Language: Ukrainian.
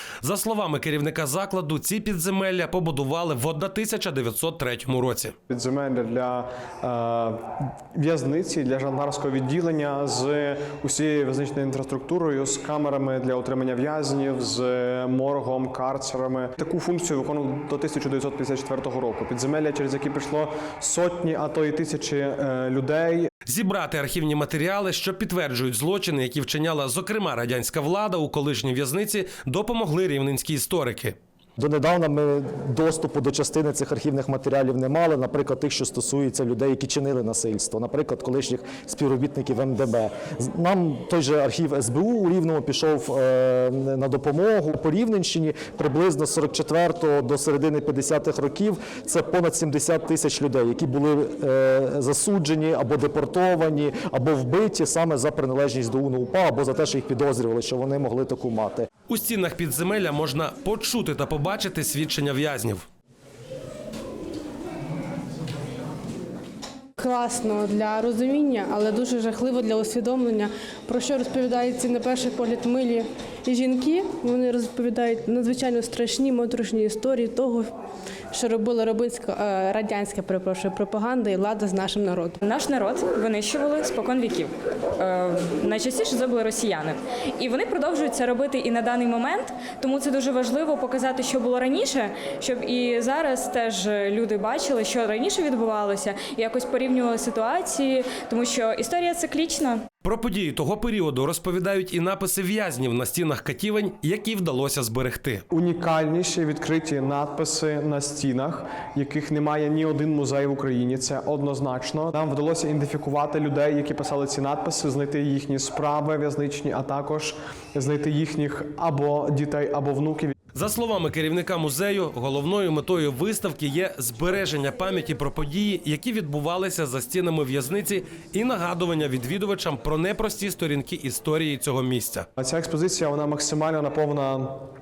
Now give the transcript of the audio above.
За словами керівника закладу, ці підземелля побудували в 1903 році. Підземелля для е, в'язниці, для жандарського відділення з усією в'язничною інфраструктурою, з камерами для утримання в'язнів, з моргом, карцерами. Таку функцію виконував до 1954 року. Підземелля, через які пішло сотні, а то й тисячі е, людей. Зібрати архівні матеріали, що підтверджують злочини, які вчиняла зокрема радянська влада у колишній в'язниці, допомогли рівненські історики. Донедавна ми доступу до частини цих архівних матеріалів не мали, наприклад, тих, що стосуються людей, які чинили насильство, наприклад, колишніх співробітників МДБ. Нам той же архів СБУ у Рівному пішов е, на допомогу по Рівненщині приблизно з 44 до середини 50-х років. Це понад 70 тисяч людей, які були е, засуджені або депортовані, або вбиті саме за приналежність до УНУПА, або за те, що їх підозрювали, що вони могли таку мати. У стінах підземелля можна почути та побачити свідчення в'язнів. класно для розуміння, але дуже жахливо для усвідомлення, про що розповідають ці на перший погляд милі жінки. Вони розповідають надзвичайно страшні моторошні історії того, що робила робинська е, радянська перепрошую, пропаганда і влада з нашим народом. Наш народ винищували спокон віків. Е, найчастіше це були росіяни. І вони продовжують це робити і на даний момент. Тому це дуже важливо показати, що було раніше, щоб і зараз теж люди бачили, що раніше відбувалося, і якось порівнювали ситуації, тому що історія циклічна. Про події того періоду розповідають і написи в'язнів на стінах катівень, які вдалося зберегти. Унікальніші відкриті надписи на стінах, яких немає ні один музей в Україні. Це однозначно. Нам вдалося ідентифікувати людей, які писали ці надписи, знайти їхні справи в'язничні, а також знайти їхніх або дітей, або внуків. За словами керівника музею, головною метою виставки є збереження пам'яті про події, які відбувалися за стінами в'язниці, і нагадування відвідувачам про непрості сторінки історії цього місця. Ця експозиція вона максимально наповнена